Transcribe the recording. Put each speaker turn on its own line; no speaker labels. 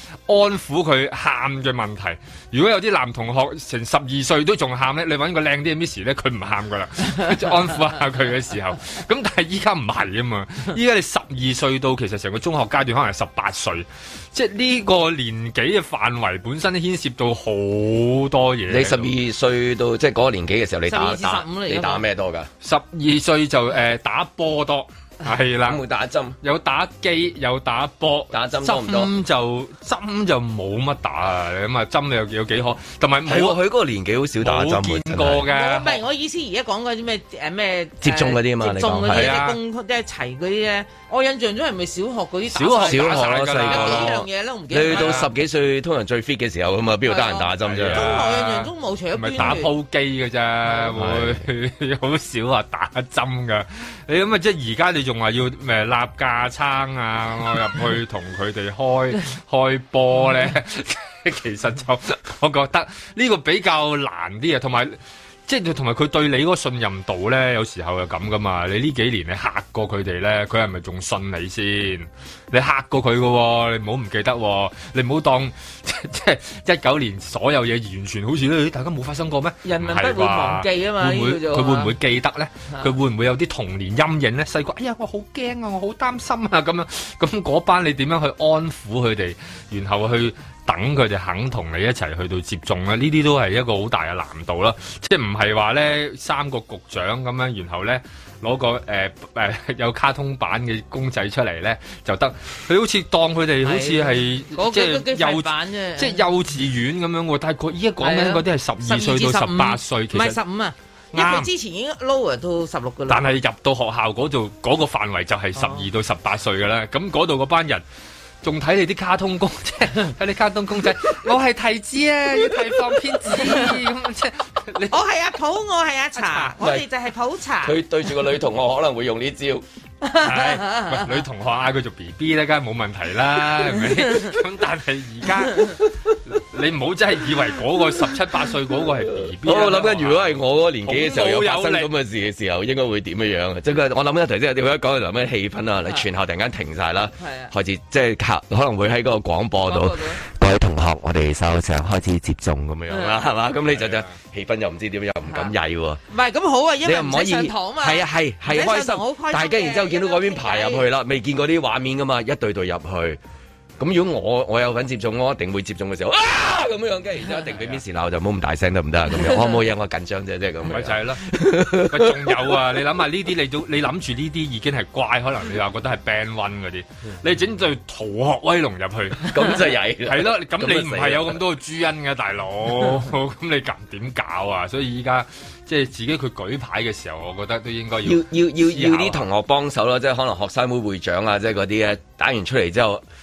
安撫佢喊嘅問題。如果有啲男同學成十二歲都仲喊咧，你揾個靚啲嘅 Miss 咧，佢唔喊噶啦， 就安撫下佢嘅時候。咁但係依家唔係啊嘛，依家你十二歲到其實成個中學階段可能係十八歲，即係呢個年紀嘅範圍本身牽涉到好多嘢。
你十二歲到即係嗰個年紀嘅時候，你打
12至
打
15嚟㗎嘛
你打咩多㗎？
十二歲就誒、呃打波多，係啦
咁。會打針？
有打機，有打波，
嗯打針多唔多
針就針就冇乜打啊！咁啊，針你又有幾可，同埋
係喎，
冇
佢嗰個年紀好少打針
冇
喎，
見
真
過
係。
我
嘅
唔。係我意思，而家講嗰啲咩誒咩
接種嗰啲啊嘛
誒接種
你
嗰啲
講係
即
啊
係公即係齊嗰啲咧，我印象中係咪小學嗰啲打
小學啊
小學啊
打曬
細
㗎啦
個
有
咯
呢樣嘢咧，我唔
你
記得
去
咗。
到十幾歲，通常最 fit 嘅時候咁啊，邊度得人打針
係
中
啫
啊？
學印象中冇，除咗
唔係
邊
打
緣
鋪機嘅啫，會 好少話打針噶。你咁啊，即係而家你仲話要誒立架撐啊，我入去同佢哋開開波咧， 其實就我覺得呢個比較難啲啊，同埋。即係同埋佢對你嗰個信任度咧，有時候係咁噶嘛。你呢幾年你嚇過佢哋咧，佢係咪仲信你先？你嚇過佢嘅喎，你唔好唔記得喎，你唔好當 即係一九年所有嘢完全好似咧，大家冇發生過咩？
人民
唔係
不會
啩
忘記啊嘛，
會唔會
呢叫
佢
做
會唔會記得咧？佢會唔會有啲童年陰影咧？細個，哎呀，我好驚啊，我好擔心啊，咁樣咁嗰班你點樣去安撫佢哋，然後去等佢哋肯同你一齊去到接種咧？呢啲都係一個好大嘅難度啦，即係唔係話咧三個局長咁樣，然後咧。攞個誒誒、呃有卡通版嘅公仔出嚟咧就得，佢好似當佢哋好似係
嗰
即
個都幾
係幼
快版啫，
即係幼稚園咁樣喎，但係佢依家講緊嗰啲係十二歲
12
到
至
十八歲，
唔
其
係
實
十五啊，因為佢
啱
之前已經 lower 到十六噶
但
啦。
係入到學校嗰度嗰個範圍就係十二到十八歲嘅啦。咁嗰度嗰班人仲睇你啲卡通公仔， 睇你卡通公仔，我係提子啊，要提放偏子咁即係你
我係阿普，我係阿茶，
唔係
我哋就係普茶。
佢對住個女同學可能會用呢招。
係喂女同學嗌佢做 B B 咧，梗係冇問題啦，係咪？咁但係而家你唔好真係以為嗰個十七八歲嗰個係 B B。
我諗緊，如果係我嗰個年紀嘅時候
好
有
冇
發生
有力
咁嘅事嘅時候，應該會點樣樣啊？即係我諗緊頭先，你一講諗緊氣氛啊，你
係
全校突然間停晒啦
係啊，
開始即係靠可能會喺嗰個廣播
廣
度
播度，
各位同學，我哋手上開始接種咁樣樣啦，
嗯
係嘛？咁你就
係
就
啊
氣氛又唔知點，又唔敢曳喎。
唔係咁好啊，因
你
為
又
唔
可
使
以
上堂嘛。
係啊係係
唔使
開
上堂好
心
開心，
但係跟住然之後
嘅
見到嗰邊排入
有得
去啦，未見過啲畫面噶嘛，一對對入去，咁如果我我有份接種，我一定會接種嘅時候啊咁樣，跟住然之後一定俾 Miss 鬧就唔好咁大聲得唔得啊？咁 樣可唔可以啊？我緊張啫，即係咁
咪就
樣。
係咯， 咪仲有啊！你諗下呢啲，你都你諗住呢啲已經係怪，可能你話覺得係 band one 嗰啲，你整對逃學威龍入 去，
咁就曳啦
係咯，咁
就
你唔
死啦
係有咁多個朱恩嘅大佬， 咁你咁點搞啊？所以依家即係自己佢舉牌嘅時候，我覺得都應該
要
要
要要
思考
要
啊
啲同學幫手咯，即係可能學生會會長啊，即係嗰啲咧打完出嚟之後，